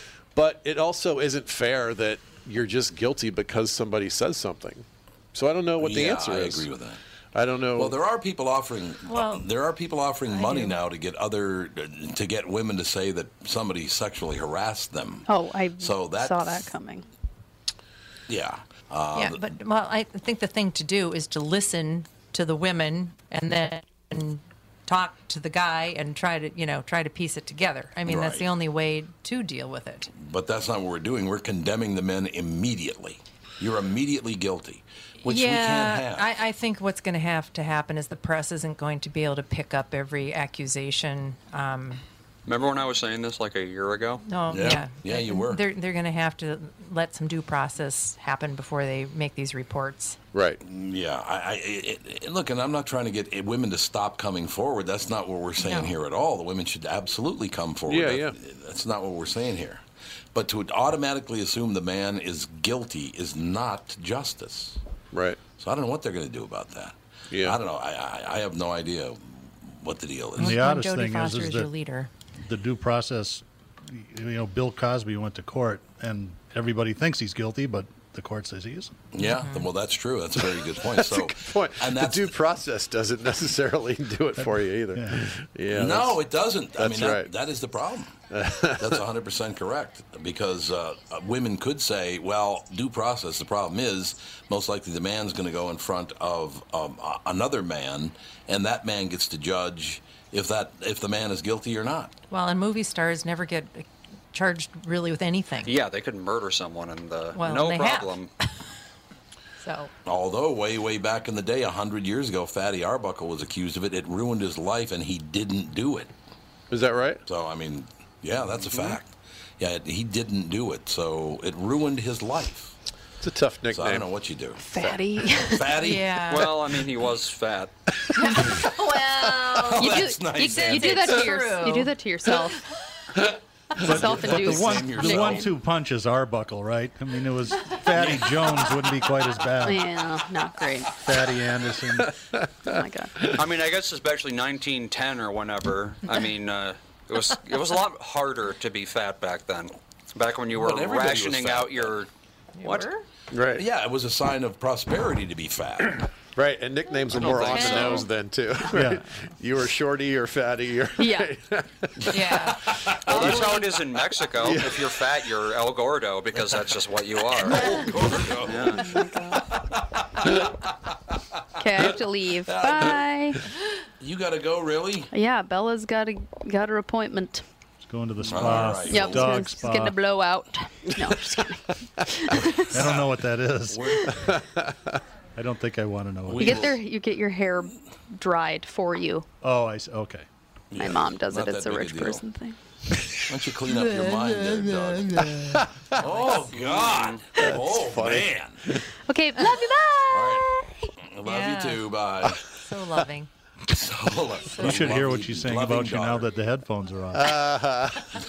but it also isn't fair that you're just guilty because somebody says something. So I don't know what the Yeah, answer I is. agree with that. I don't know. Well, there are people offering. Well, there are people offering money do. now to get other to get women to say that somebody sexually harassed them. Oh, I So saw that's- that coming. Yeah. Uh, yeah, but well, I think the thing to do is to listen to the women and then talk to the guy and try to you know try to piece it together. I mean, that's Right. the only way to deal with it. but that's not what we're doing. We're condemning the men immediately. You're immediately guilty, which we can't have. I, I think what's going to have to happen is the press isn't going to be able to pick up every accusation. Um, Remember when I was saying this like a year ago? No, yeah. Yeah, you were. They're, they're going to have to let some due process happen before they make these reports. Right. Yeah. I, I it, it- look, and I'm not trying to get eh, women to stop coming forward. That's not what we're saying No. here at all. The women should absolutely come forward. Yeah, That- That's not what we're saying here. But to automatically assume the man is guilty is not justice. Right. So I don't know what they're going to do about that. Yeah. I don't know. I, I, I have no idea what the deal is. And the Well, oddest Jodie thing is, Foster is is your that leader. the due process, you know, Bill Cosby went to court and everybody thinks he's guilty, but the court says he isn't. Yeah, th- well, that's true. That's a very good point. That's so, a good point. And the that's due process doesn't necessarily do it for you either. Yeah. no, it doesn't. I that's mean, that, right. that is the problem. that's 100% correct because uh, uh, women could say, well, due process. The problem is most likely the man's going to go in front of um, a- another man, and that man gets to judge if that if the man is guilty or not. Well, and movie stars never get uh, charged really with anything. Yeah, they could murder someone and uh, Well, no they have. Uh. problem. So, Although way, way back in the day, a hundred years ago, Fatty Arbuckle was accused of it. It ruined his life, and he didn't do it. Is that right? So I mean, yeah, that's a fact. Yeah, it, he didn't do it, so it ruined his life. It's a tough So I don't nickname. know what you do, Fatty. fatty. yeah. Well, I mean, he was fat. well, you do, That's nice, you, you do Andy. that to your, True. you do that to yourself. The Self-induced. one, Blame the yourself. one two punch is Arbuckle, right? I mean, it was Fatty Jones wouldn't be quite as bad. Yeah, not great. Fatty Anderson. Oh my god. I mean, I guess especially 1910 or whenever. I mean, uh, it was it was a lot harder to be fat back then. Back when you were But everybody was rationing fat. out your what? Right. Yeah, it was a sign of prosperity to be fat. Right. And nicknames were don't more on think the so. nose then too. Yeah. Right? You were shorty or fatty or Yeah. yeah. Well, that's how it is in Mexico. If you're fat, you're El Gordo because that's just what you are. Okay, I have to leave. Bye. You gotta go, really? Yeah, Bella's got a got her appointment. Going to the spa. All right. Yep, Dog she's, spa. getting a blowout. No, I'm just kidding. I don't know what that is. We're- I don't think I want to know. What You it get is. their you get your hair dried for you. Oh, I see. Okay. My mom does not it. It's that a big a rich deal. person thing. Why don't you clean up your mind there, Doug? oh God! oh man! Okay, love you. All Bye. right, love Yeah. you too. Bye. So loving. So, You should hear what she's saying about you now that the headphones are on. Go